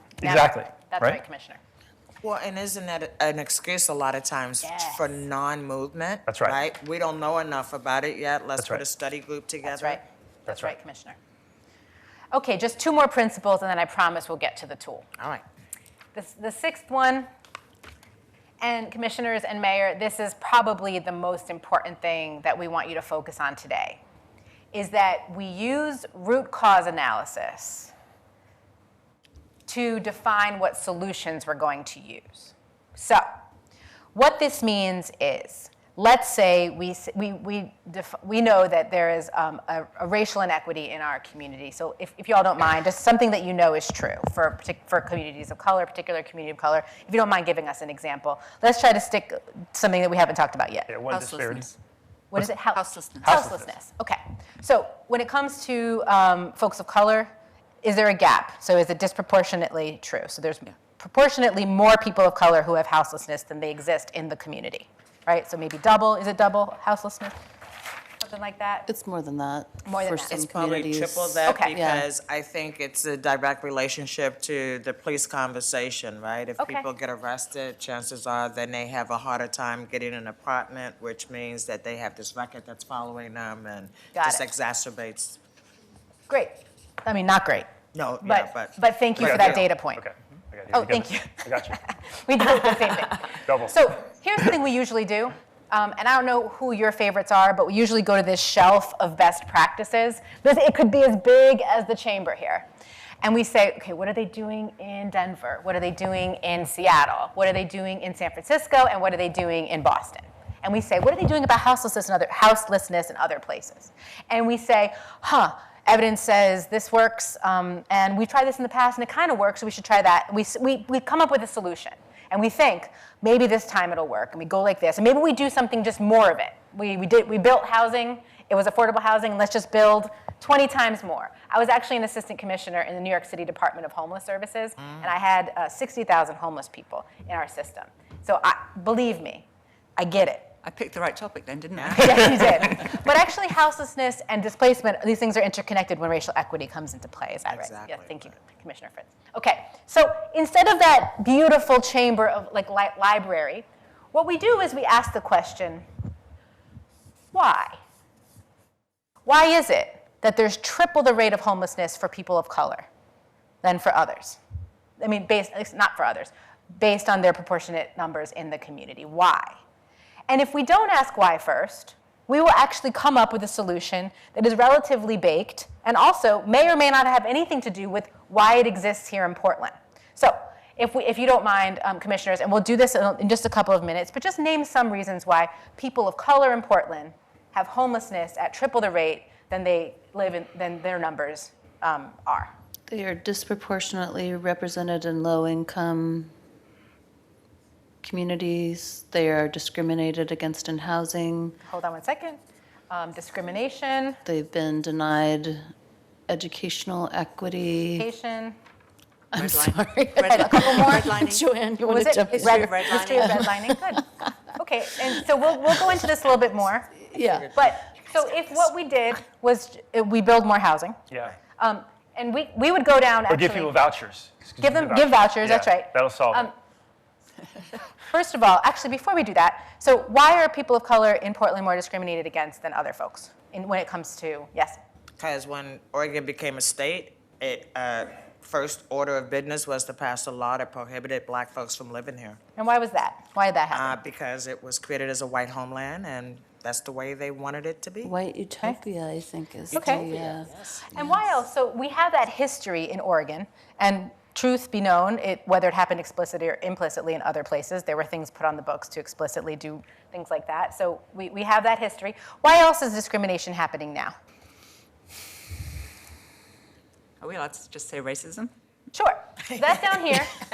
Never. Exactly. That's right, Commissioner. Well, and isn't that an excuse a lot of times Yes. for non-movement? That's right. Right? We don't know enough about it yet. Let's That's put right. a study group together. That's right. That's That's right, right. Commissioner. Okay, just two more principles, and then I promise we'll get to the tool. All right. The, the sixth one, and commissioners and mayor, this is probably the most important thing that we want you to focus on today, is that we use root cause analysis to define what solutions we're going to use. So, what this means is, let's say we, s- we, we, def- we know that there is um, a, a racial inequity in our community. So if, if y'all don't mind, just something that you know is true for, a partic- for communities of color, particular community of color. If you don't mind giving us an example, let's try to stick something that we haven't talked about yet. Yeah, one disparity. Houselessness. What is it? Hou- Houselessness. Houselessness. Okay. So when it comes to um, folks of color, is there a gap? So is it disproportionately true? So there's proportionately more people of color who have houselessness than they exist in the community, right? So maybe double. Is it double houselessness? Something like that. It's more than that. More than for that. some It's Probably communities. triple that Okay. Yeah. because I think it's a direct relationship to the police conversation, right? If Okay. people get arrested, chances are then they have a harder time getting an apartment, which means that they have this record that's following them and Got just it. exacerbates. Great. I mean, not great. No, yeah, But, but but thank you for that data point. Okay. I got you. Oh, We got thank this. you. I got you. We do the same thing. Double. So here's the thing we usually do, um, and I don't know who your favorites are, but we usually go to this shelf of best practices. This, it could be as big as the chamber here. And we say, okay, what are they doing in Denver? What are they doing in Seattle? What are they doing in San Francisco? And what are they doing in Boston? And we say, what are they doing about houselessness and other houselessness in other places? And we say, huh, evidence says this works, um, and we've tried this in the past and it kind of works, so we should try that. And we, s- we, we come up with a solution and we think maybe this time it'll work, and we go like this, and maybe we do something just more of it. We, we, did, we built housing, it was affordable housing, let's just build 20 times more. I was actually an assistant commissioner in the New York City Department of Homeless Services, and I had uh, 60,000 homeless people in our system. So I, believe me, I get it I picked the right topic then, didn't I? yes, you did. But actually, houselessness and displacement, these things are interconnected when racial equity comes into play. Is that right? Exactly Yes, thank you, right. Commissioner Fritz. Okay, so instead of that beautiful chamber of like li- library, what we do is we ask the question why? Why is it that there's triple the rate of homelessness for people of color than for others? I mean, based, at least not for others, based on their proportionate numbers in the community. Why? And if we don't ask why first, we will actually come up with a solution that is relatively baked and also may or may not have anything to do with why it exists here in Portland. So, if, we, if you don't mind, um, commissioners, and we'll do this in, in just a couple of minutes, but just name some reasons why people of color in Portland have homelessness at triple the rate than they live in, than their numbers um, are. They are disproportionately represented in low-income communities. They are discriminated against in housing. Hold on one second. Um, discrimination, They've been denied educational equity. education. I'm Redlining. sorry. A couple more. Joanne, you What was want to it? jump in? History of Redlining. History of redlining. Good. Okay, and so we'll, we'll go into this a little bit more. Yeah. But so if what we did was uh, we build more housing, Yeah. um, and we, we would go down Or actually. give people vouchers. Excuse Give me, them- give vouchers, that's Yeah, right. That'll solve it. Um, First of all, actually, before we do that, so why are people of color in Portland more discriminated against than other folks in, when it comes to yes? Because when Oregon became a state, it, uh, first order of business was to pass a law that prohibited black folks from living here. And why was that? Why did that Uh, happen? because it was created as a white homeland and that's the way they wanted it to be. White utopia, I think, is Okay. the, uh, and why else? So we have that history in Oregon, and truth be known, it, whether it happened explicitly or implicitly in other places, there were things put on the books to explicitly do things like that. So we, we have that history. Why else is discrimination happening now? Are we allowed to just say racism? Sure, that's down here.